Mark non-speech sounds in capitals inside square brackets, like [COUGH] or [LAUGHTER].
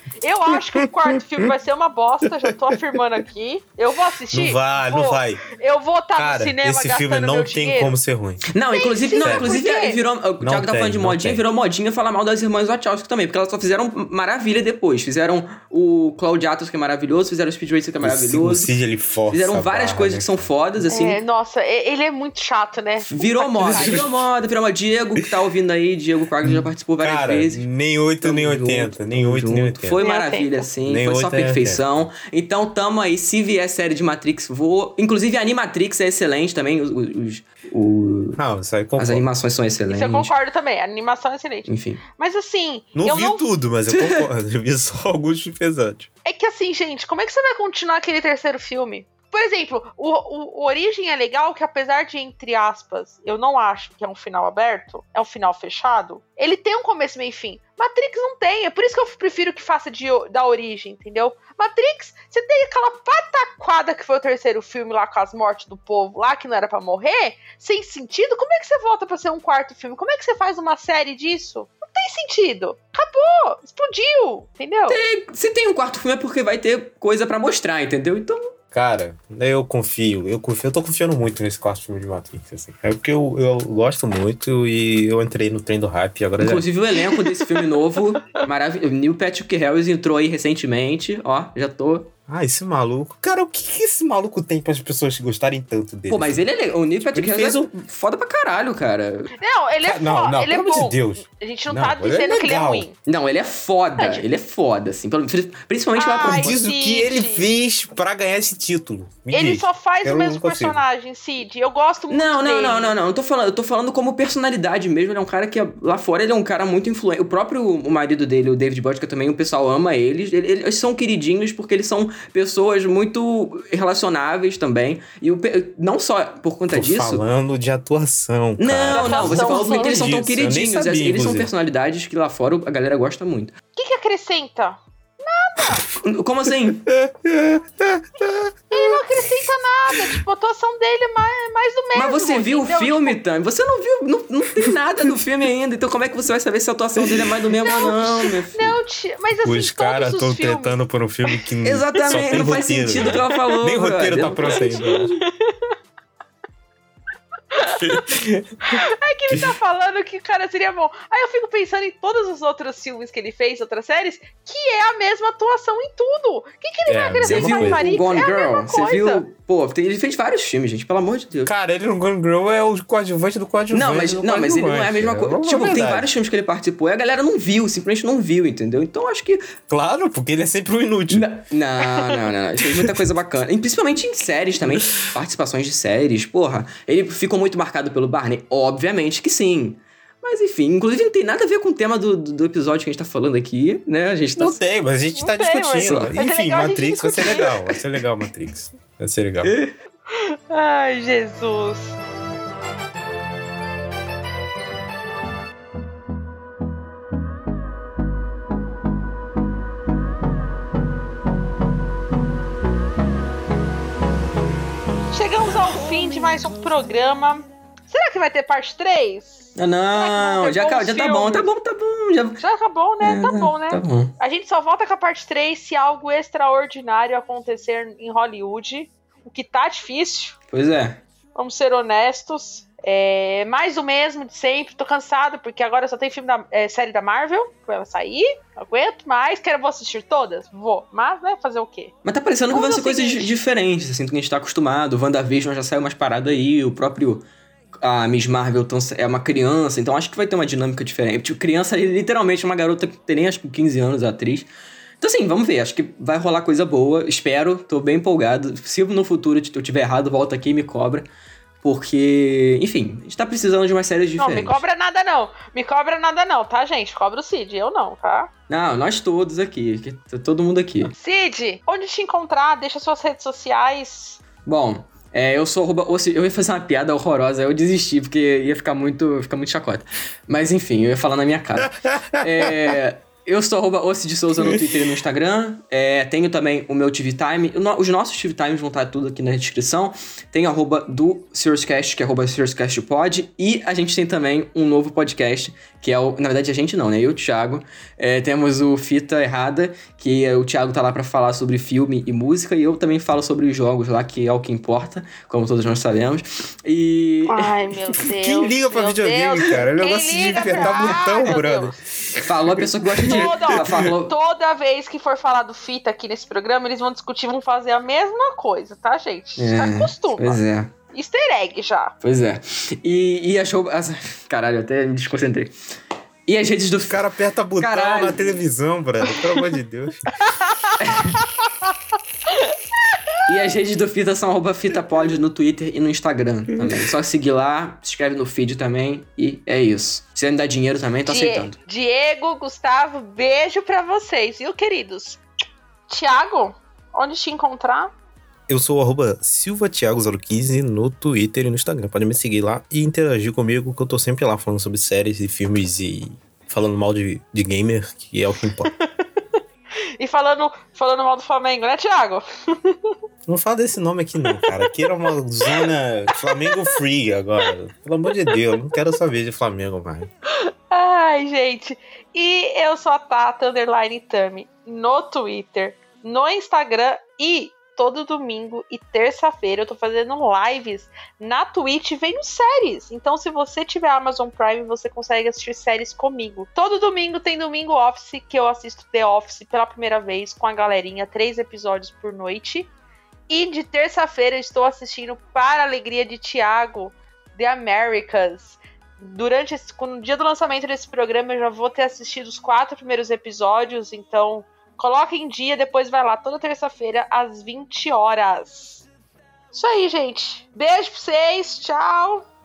Eu acho que o quarto filme vai ser uma bosta, já tô afirmando aqui. Eu vou assistir. Não vai, vou, não vai. Eu vou estar Cara, no cinema esse filme não meu tem dinheiro. como ser ruim. Não, inclusive, não, inclusive virou. O Thiago tá tem, falando de modinha, tem. virou modinha falar mal das irmãs Wachowski também, porque elas só fizeram maravilha depois. Fizeram o Claudiatus, que é maravilhoso, fizeram o Speed Racer, que é O maravilhoso. Cid, ele força Fizeram várias barra, coisas né? que são fodas, assim. É, nossa, ele é muito chato, né? Virou moda, virou moda, virou moda. Diego, que tá ouvindo aí, Diego Quaglia já participou várias Cara, vezes. nem 8 nem Tamo 80. junto, nem tamo 8 nem junto. 80. Foi Nem maravilha, 80. assim. Nem foi só 8 nem perfeição. Então, tamo aí. Se vier série de Matrix, vou. Inclusive, a Animatrix é excelente também. Os, os- o- Não, isso aí as concordo. animações são Isso eu excelentes. concordo também, a animação é excelente. Enfim. Mas assim, Não eu vi não tudo, mas eu concordo. [LAUGHS] Eu vi só alguns episódios. É que assim, gente, como é que você vai continuar aquele terceiro filme? Por exemplo, o, o, Origem é legal que apesar de, entre aspas, eu não acho que é um final aberto, é um final fechado, ele tem um começo, meio e fim. Matrix não tem, é por isso que eu prefiro que faça de, da origem, entendeu? Matrix, você tem aquela pataquada que foi o terceiro filme lá com as mortes do povo lá, que não era pra morrer, sem sentido, como é que você volta pra ser um quarto filme? Como é que você faz uma série disso? Não tem sentido. Acabou, explodiu, entendeu? Se tem um quarto filme é porque vai ter coisa pra mostrar, entendeu? Então, Cara, eu confio, eu confio, eu tô confiando muito nesse quarto filme de Matrix, assim. É porque eu, eu gosto muito e eu entrei no trem do hype agora já- inclusive o elenco desse filme novo, maravilhoso. Neil Patrick Harris entrou aí recentemente, ó, já tô. Ah, esse maluco. Cara, o que, que esse maluco tem para as pessoas gostarem tanto dele? Pô, mas ele é legal. O Neil Patrick Ele Harris fez é foda pra caralho, cara. Não, ele é não, foda, não, ele é pelo amor bom. de Deus. A gente não, Não, tá ele é dizendo que ele é ruim. Não, ele é foda. É, Ele é foda, assim. Principalmente lá pra Diz o que ele fez pra ganhar esse título. Me Ele diz. só faz Eu o mesmo personagem, Cid. Eu gosto muito Não, não, dele. não, não, não. Eu tô falando, eu tô falando como personalidade mesmo. Ele é um cara que é- lá fora ele é um cara muito influente. O próprio o marido dele, o David Bodka, também o pessoal ama eles. Ele- Eles são queridinhos porque eles são pessoas muito relacionáveis também. E o não só por conta Tô disso. falando de atuação, cara. Não, não, você falou porque eles são tão queridinhos. sabia, eles são personalidades que lá fora a galera gosta muito. O que, que acrescenta? Como assim? Ele não acrescenta nada. Tipo, a atuação dele é mais, mais do mesmo. Mas você viu o entendeu? filme, Tam? Você não viu, não, não tem nada do filme ainda. Então como é que você vai saber se a atuação dele é mais do mesmo ou não, meu filho? Não, tia, mas assim, Os caras estão filmes... tentando por um filme que [LAUGHS] só Exatamente, tem não faz roteiro, sentido o né? que ela falou. Nem roteiro tá pronto ainda. [LAUGHS] [LAUGHS] É que ele tá falando que o cara seria bom. Aí eu fico pensando em todos os outros filmes que ele fez, outras séries, que é a mesma atuação em tudo. O que, que ele É, vai coisa. Matrix? o Gone é Girl? Você viu... Pô, tem- ele fez vários filmes, gente, pelo amor de Deus. Cara, ele no Gone Girl é o coadjuvante do coadjuvante. Não, mas, não, mas ele não é a mesma coadjuvante. coisa. É Tipo, tem verdade. vários filmes que ele participou e a galera não viu, simplesmente não viu, entendeu? Então acho que. Claro, porque ele é sempre um inútil. Não, não, não, não. Ele fez muita coisa bacana. E principalmente em séries também, participações de séries. Porra, ele ficou muito marcado pelo Barney? Obviamente que sim. Mas enfim, inclusive não tem nada a ver com o tema do, do, do episódio que a gente tá falando aqui, né? A gente tá. Não tem, mas a gente Não tá tem, discutindo. mas- mas é Enfim, legal Matrix vai ser legal. Vai ser legal, Matrix. Vai ser legal. [LAUGHS] Ai, Jesus. Fim de mais um programa. Será que vai ter parte 3? Ah, não, já, já tá bom, tá bom, tá bom. Já... Já acabou, né? Tá bom, né? Tá bom. A gente só volta com a parte 3 se algo extraordinário acontecer em Hollywood. O que tá difícil. Pois é. Vamos ser honestos. É mais o mesmo de sempre. Tô cansado, porque agora só tem filme da é, série da Marvel. Que vai sair. Não aguento mais. Quero vou assistir todas? Vou. Mas, né? Fazer o quê? Mas tá parecendo que vão ser coisas seguinte. diferentes, assim, do que a gente tá acostumado. O WandaVision já saiu mais parado aí, o próprio. A Miss Marvel é uma criança, então acho que vai ter uma dinâmica diferente. Tipo, criança literalmente, uma garota que tem nem acho que 15 anos, a atriz. Então, assim, vamos ver. Acho que vai rolar coisa boa. Espero, tô bem empolgado. Se no futuro eu tiver errado, volta aqui e me cobra. Porque, enfim, a gente tá precisando de umas séries Não, diferentes. me cobra nada não. Me cobra nada não, tá, gente? Cobra o Cid. Eu não, tá? Não, nós todos aqui. que- tá Todo mundo aqui. Cid, onde te encontrar? Deixa suas redes sociais. Bom, é, eu sou arroba, eu ia fazer uma piada horrorosa, eu desisti, porque ia ficar muito, ficar muito chacota. Mas enfim, eu ia falar na minha cara. [LAUGHS] É, Eu sou arroba Ossi de Souza no Twitter e no Instagram. É, tenho também o meu TV Time. O no- Os nossos TV Times vão estar tudo aqui na descrição. Tem arroba do SiriusCast, que é arroba SiriusCastPod. E a gente tem também um novo podcast, que é o... Na verdade, a gente não, né? Eu e o Thiago. É, temos o Fita Errada, que é, o Thiago tá lá pra falar sobre filme e música. E eu também falo sobre os jogos lá, que é o que importa, como todos nós sabemos. E... Ai, [LAUGHS] meu Deus. Quem liga pra videogame, Deus. cara? É um Quem negócio de apertar botão, brother. Falou a pessoa que gosta de... Toda, Falou... toda vez que for falar do fita aqui nesse programa, eles vão discutir, vão fazer a mesma coisa, tá, gente? É, acostuma. Pois é. Easter egg já. Pois é. E, e achou. Caralho, até me desconcentrei. E as redes do. Os caras apertam botão Caralho. na televisão, brother. Pelo amor de Deus. [LAUGHS] E as redes do Fita são arroba FitaPod no Twitter e no Instagram também. Só seguir lá, se inscreve no feed também e é isso. Se quiser me dar dinheiro também, tô Die- aceitando. Diego, Gustavo, beijo pra vocês, viu, queridos? Tiago, onde te encontrar? Eu sou o arroba SilvaTiago015 no Twitter e no Instagram. Pode me seguir lá e interagir comigo, que eu tô sempre lá falando sobre séries e filmes e falando mal de, de gamer, que é o que importa. [LAUGHS] E falando, falando mal do Flamengo, né, Tiago? não fala desse nome aqui não, cara. Aqui era uma zona Flamengo Free agora. Pelo amor de Deus, não quero saber de Flamengo mais. Ai, gente. E eu sou a Tata Underline Tami no Twitter, no Instagram e todo domingo e terça-feira eu tô fazendo lives na Twitch vendo séries. Então, se você tiver Amazon Prime, você consegue assistir séries comigo. Todo domingo tem Domingo Office, que eu assisto The Office pela primeira vez com a galerinha, três episódios por noite. E de terça-feira estou assistindo Para a Alegria de Tiago, The Americas durante esse, no dia do lançamento desse programa eu já vou ter assistido os quatro primeiros episódios, então coloca em dia, depois vai lá toda terça-feira às 20 horas. Isso aí, gente. Beijo pra vocês, tchau.